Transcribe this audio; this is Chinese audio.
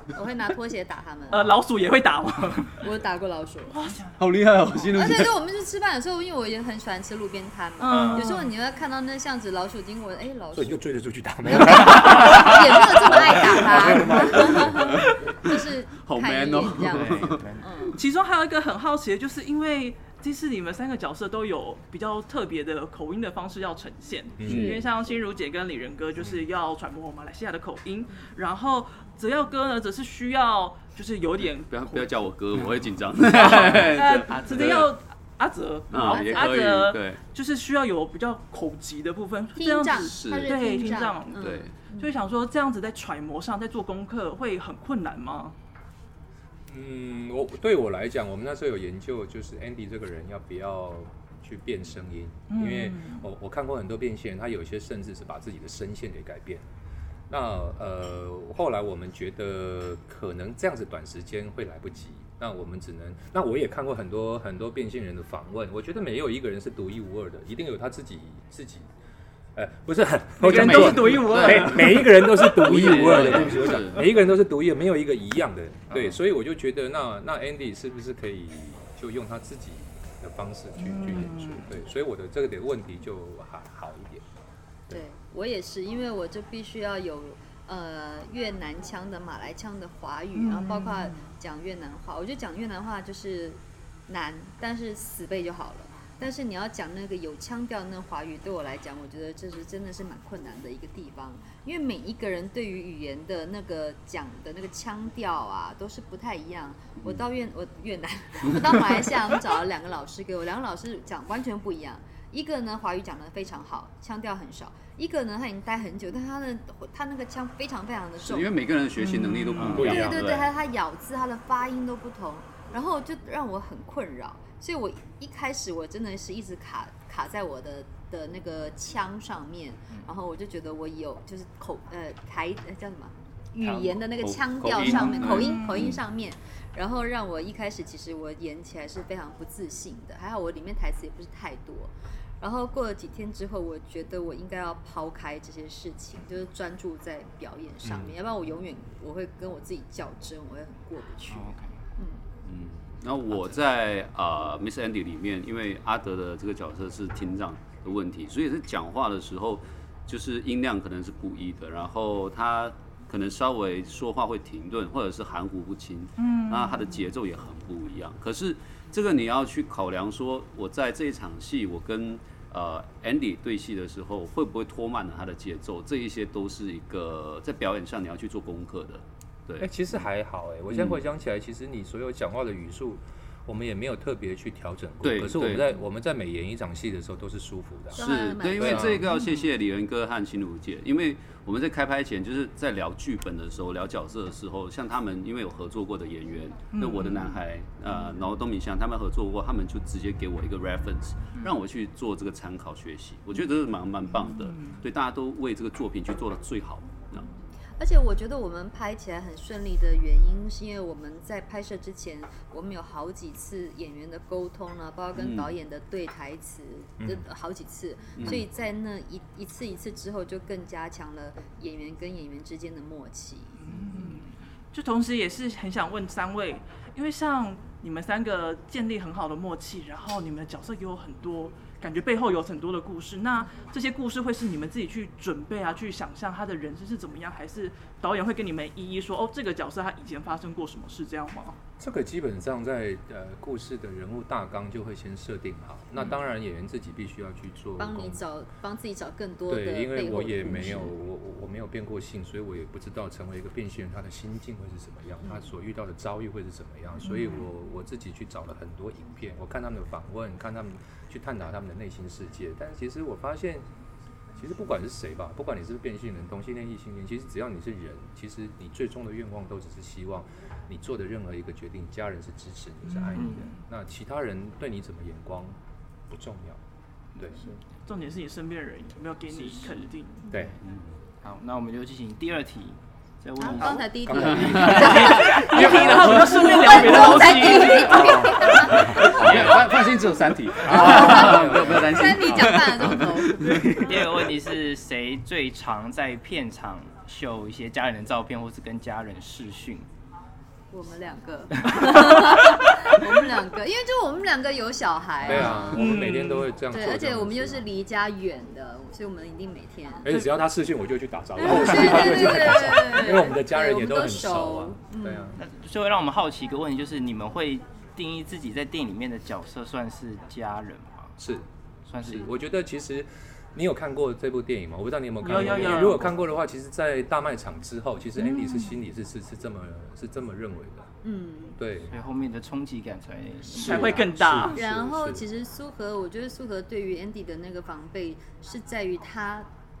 我会拿拖鞋打他们，呃，老鼠也会打吗？我有打过老鼠，好厉害哦，心如而姐且。对我们去吃饭的时候，因为我也很喜欢吃路边摊嘛。嗯，有时候你会看到那巷子老鼠经过，哎、老鼠所以也没你就追着出去打，没有？有这么爱打 它，就是 好看 man 一哦眼这样子。其中还有一个很好奇的，就是因为这次你们三个角色都有比较特别的口音的方式要呈现，嗯因为像心如姐跟李仁哥就是要揣摩马来西亚的口音，然后泽耀哥呢则是需要就是有点 不要不要叫我哥，我会紧张。呃，对泽耀阿泽，啊、好也阿可以，泽对就是需要有比较口疾的部分，这听样障，子是他是对听障障，嗯对，就想说这样子在揣摩上，在做功课会很困难吗？嗯，我对我来讲，我们那时候有研究，就是 Andy 这个人要不要去变声音，因为我我看过很多变性人，他有些甚至是把自己的声线给改变。那呃，后来我们觉得可能这样子短时间会来不及，那我们只能，那我也看过很多很多变性人的访问，我觉得没有一个人是独一无二的，一定有他自己自己，呃，不是， 我每个哎讲人错都是独了一无二每的。每一个人都是独嗯一无二的，对对不起，我讲是 每一个人都是独一，没有一个一样的。对，嗯所以我就觉得那那 Andy 是不是可以就用他自己的方式去、去演出？对，所以我的这个点问题就还好一点。对我也是，因为我就必须要有呃越南腔的、马来腔的华语，嗯然后包括讲越南话。我觉得讲越南话就是难，但是死背就好了。但是你要讲那个有腔调的那华语，对我来讲，我觉得这是真的是蛮困难的一个地方，因为每一个人对于语言的那个讲的那个腔调啊，都是不太一样。我到越 我越南，我到马来西亚，我们找了两个老师给我，两个老师讲完全不一样。一个呢华语讲的非常好，腔调很少；一个呢他已经待很久，但他的他那个腔非常非常的是重因，为每个人的学习能力都不不一一样，对对样嗯对不对，还有他咬字、他的发音都不同，然后就让我很困扰。所以我一开始我真的是一直卡卡在我的的那个腔上面，然后我就觉得我有就是口呃台呃叫什么语腔言的那个口腔口调音上面口嗯音口音上面，然后让我一开始其实我演起来是非常不自信的，还好我里面台词也不是太多。然后过了几天之后，我觉得我应该要抛开这些事情，就是专注在表演上面，要不然我永远我会跟我自己较真，我会很过不去。哦，OK 嗯，那我在呃 Miss Andy 里面，因为阿德的这个角色是听障的问题，所以在讲话的时候，就是音量可能是不一的，然后他可能稍微说话会停顿，或者是含糊不清，嗯，那他的节奏也很不一样。可是这个你要去考量说，我在这一场戏，我跟呃 Andy 对戏的时候，会不会拖慢了他的节奏？这一些都是一个在表演上你要去做功课的，哎、对，其实还好哎、我现在回想起来，其实你所有讲话的语速，我们也没有特别去调整过。对可是我们对在我们在每演一场戏的时候都是舒服的啊、是是蛮对，因为重要这个要谢谢李仁哥和新如姐，因为我们在开拍前就是在聊剧本的时候，聊角色的时候，像他们因为有合作过的演员，那我的男孩，呃，然后东明香他们合作过，他们就直接给我一个 reference，让我去做这个参考学习，我觉得这是蛮蛮棒的，对，大家都为这个作品去做到最好，那而且我觉得我们拍起来很顺利的原因，是因为我们在拍摄之前，我们有好几次演员的沟通啊，包括嗯跟导演的对台词，这好几次，所以在那一一次一次之后，就更加强了演员跟演员之间的默契。就同时也是很想问三位，因为像你们三个建立很好的默契，然后你们的角色也有很多，感觉背后有很多的故事。那这些故事会是你们自己去准备啊，去想象他的人生是怎么样，还是导演会跟你们一一说哦，这个角色他以前发生过什么事这样吗？这个基本上在呃故事的人物大纲就会先设定好，那当然演员自己必须要去做帮你功课找，帮自己找更多的对，因为背后我的也故没事有，我我我没有变过性，所以我也不知道成为一个变性人他的心境会是怎么样，嗯他所遇到的遭遇会是怎么样，所以我我自己去找了很多影片，我看他们的访问，看他们去探讨他们的内心世界，但其实我发现。其实不管是谁吧，不管你是不是变性人、同性恋、异性恋，其实只要你是人，其实你最终的愿望都只是希望你做的任何一个决定，家人是支持你、是爱你嗯的。那其他人对你怎么眼光不重要，对重点是你身边的人有没有给你肯 定。对。好，那我们就进行第二题，再问啊，一下刚才第一题刚，才 一啊题，然后我们就顺便聊别的东才第一西。题， 没有放放心，只有三题，不要不要担 心，三题讲半个钟头，第二个问题是谁最常在片场秀一些家人的照片，或是跟家人视讯？我们两个， 我们两个，因为就我们两个有小孩、对啊，我们每天都会这样做。对，而且我们又是，离家远的，所以我们一定每天。而且只要他视讯，我就去打招 呼，对然后我视讯他就去打招呼，因为我们的家人也都很熟啊。嗯对啊，那就会让我们好奇一个问题，就是你们会定义自己在电影里面的角色算是家人吗？是算是是，我觉得其实你有看过这部电影吗？我不知道你有没有看过。有有有如果看过的话，其实，在大卖场之后，其实 Andy 是心里是是是这么是这么认为的。嗯。对，所以后面的冲击感才才会更啊大是然后是其实苏荷，我觉得苏荷对于 Andy 的那个防备是在于他